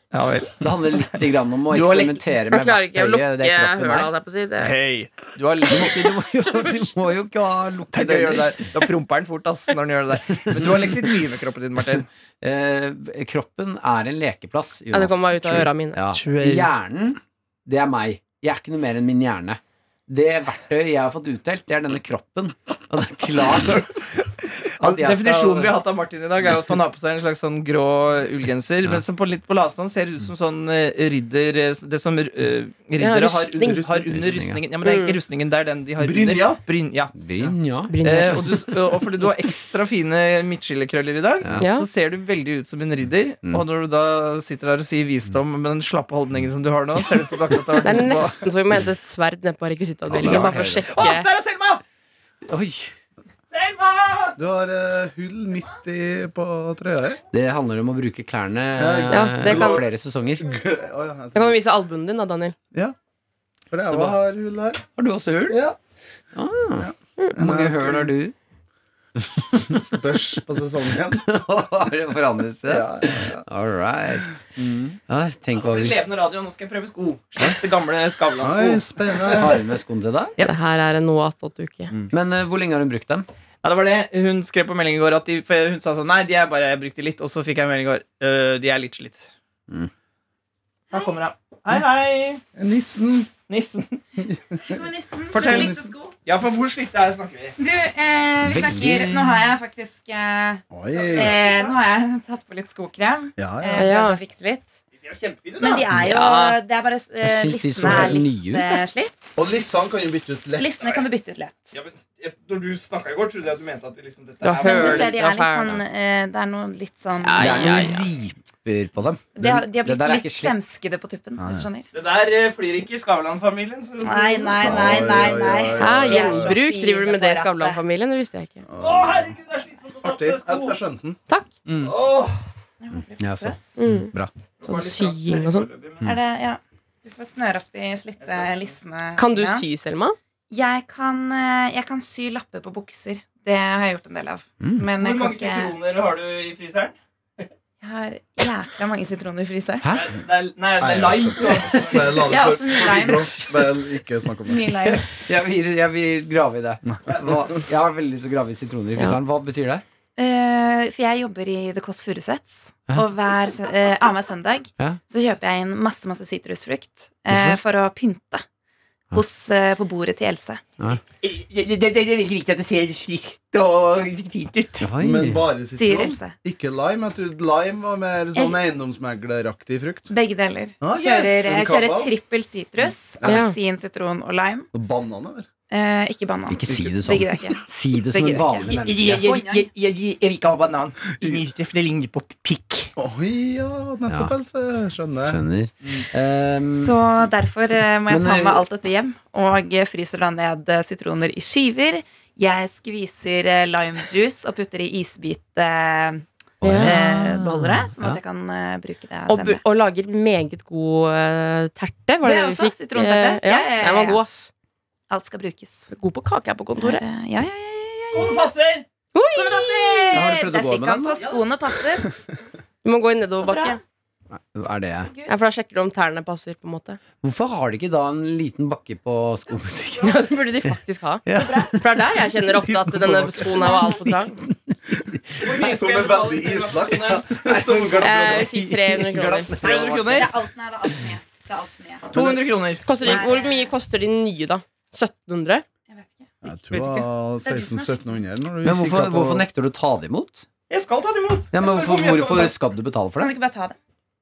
Ja vel. Det handler litt grann om å Du har lekt- eksperimentere Han med klarer ikke å lukke det kroppen høla, er. holdt jeg på å si. Det. Hei. Du har lekt Du må jo, du må jo ikke ha Tenk lukkede å gjøre øyne. det der. Da promper den fort ass, når den gjør det der. Men du har lekt litt mye med kroppen din, Martin. Eh, kroppen er en lekeplass. Ja, det kommer bare ut av True. øra mine. Ja. True. Hjernen, det er meg. Jeg er ikke noe mer enn min hjerne. Det verktøyet jeg har fått utdelt, det er denne kroppen. Og det er klart at jeg Definisjonen vi skal har hatt av Martin i dag, er jo at han har på seg en slags sånn grå ullgenser, men som på litt på lavstand ser ut som sånn eh, ridder eh, Det som eh, Ja, riddere har, rustning. Mm. un- har under Rustning, ja. rustningen. Ja, men det er ikke rustningen, det er den de har Brynja? under. Brynja. Brynja. Eh, og, du, s- og fordi du har ekstra fine midtskillekrøller i dag, Ja. så ser du veldig ut som en ridder. Mm. Og når du da sitter her og sier visdom med den slappe holdningen som du har nå, ser det ut som du akkurat har Det vært ute er på nesten så vi må hente et sverd ned på rekvisittavdelingen. Ja, det er Bare for å Å, sjekke der er Selma! Oi, Du har eh, hull midt i på trøya her. det handler om å bruke klærne Ja, eh, det kan- flere sesonger. Å, ja, jeg Da kan tror- du vise albuen din, da, Daniel. For Så jeg bra. har hull her. Har du også hull? Ja. Ah, Hvor Nei, mange jeg hull har du? skulle Spørs på sesongen. Har det forandret seg? Ja, ja, ja. All right. Ja, tenk hva vi Levende radio, nå skal jeg prøve sko. Slipp det gamle Oi, Skavlan-sko. spennende. Mm. har med skoene til deg. Ja. Det her er en noe attåt-uke. Men eh, hvor lenge har hun brukt dem? Ja, det var det. Hun skrev på melding i går at de, for hun sa sånn Nei, de er bare jeg brukte litt. Og så fikk jeg en melding i går. «Øh, de er litt slitt. Mm. Her kommer hun. Hei, hei. Nissen. Nissen. Fortell. Ja, for hvor slitte er snakker vi? eh, vi snakker, nå har jeg Oi. eh, nå har jeg tatt på litt skokrem. Ja, ja. Eh, Ja. prøvd å fikse litt. De ser jo kjempefine ut, Men de da. er jo Ja. det er bare, eh, Jeg synes de så Lissene er helt litt nye ut, eh, slitt. Og lissene kan jo bytte ut lett. Lissene kan du bytte ut lett. Ja, men jeg- Når du snakka i går, trodde jeg at du mente at de liksom, dette Ja, er- Men du hører ser de litt av er litt færen, sånn eh, Det er noe litt sånn Det Ja, er ja, noen riper på dem. De har, de har Det der er blitt ikke litt slett. semskede på tuppen. Hvis du skjønner. Det der eh, flyr ikke i Skavlan-familien. for å si det Nei, sånn. nei, nei, nei. nei. Oi, oi, oi, oi, oi. Hæ, Ja, ja, ja. gjenbruk? Driver du med det i Skavlan-familien? Det visste jeg ikke. Å, herregud, det er slitsomt Artig. å natte Jeg tror jeg sko. skjønte den. Mm. Åh. Ja, så. Mm. Bra. Det var Sånn litt sying og sånn. Mm. Er det, Mm. ja. Du får snøre opp de slitte Jeg skal- lissene. Kan du Ja. sy, Selma? Jeg kan, eh, jeg kan sy lapper på bukser. Det har jeg gjort en del av. Mm. Men Hvor jeg kan mange ikke sitroner har du i fryseren? Jeg har jækla mange sitroner i fryseren. Hæ? Det er, nei, det Nei, altså. er jeg lime. som er- Bare la det Jeg har for- også mye forbi lime. blomst. Vel, ikke snakk om det. Mye limes. Jeg vil, jeg vil grave i det. Hva, jeg har veldig lyst til å grave i sitroner i fryseren. Hva betyr det? Eh, For jeg jobber i The Kåss Furuseths. Ja. Og hver sø- eh, annenhver søndag Ja. så kjøper jeg inn masse masse sitrusfrukt eh, Hvorfor? for å pynte hos, eh, på bordet til Else. Eh, Det, det, det er veldig viktig at det ser friskt og fint ut. Oi. Men bare Sier sitron? Else. Ikke lime? Jeg trodde lime var mer sånn eiendomsmegleraktig frukt. Begge deler. Ah, ok. Kjører, jeg kjører Kabal. trippel sitrus. Ja. Appelsin, sitron og lime. Og banan er Eh, ikke banan. Ikke si det Det sånn. gidder jeg ikke. Si det som en vanlig Jeg, menneske. vil ikke ha banan. Det ligner på pikk. Oi, ja, nettopp, Ja. Else. Skjønner. eh, Skjønner. Mm. Um, Så derfor eh, må jeg Men, ta eh, med alt dette hjem og eh, fryser da ned eh, sitroner i skiver. Jeg skviser eh, lime juice og putter i isbit eh, eh, beholdere, sånn at jeg kan eh, bruke det Ah, Og, senere. bu- og lager meget god eh, terte. Var det, Det det vi også, fikk? sitronterte. Eh, Ja, Ja, ja, ja, Den ja. var god, ass. Alt skal brukes. Eh, God på kake her på kontoret. Ja, ja, ja. Skoene passer! Skoene passer! Ja, har du prøvd å Der gå fikk med han den, så da? skoene passer. Du må gå i nedoverbakke. Er det Ja, for da sjekker du om tærne passer, på en måte. Hvorfor har de ikke da en liten bakke på skobutikken? Ja, det burde de faktisk ha. Ja. For det er der jeg kjenner ofte at denne skoen her var altfor trang. Som en veldig islagt. Eh, vi sier 300 kroner. 300 kroner? Det er alt, nei, det er alt for mye. Det er alt for mye. 200 kroner. Koster de, hvor mye koster de nye, da? 1700? Jeg tror det var Det er du som er 1600-1700 når du Men hvorfor, kikket på- hvorfor nekter du å ta det imot? Jeg skal ta det imot. Ja, men Jeg spør hvorfor, om jeg skal hvorfor betale. skal du betale for Kan vi det? ikke bare ta det?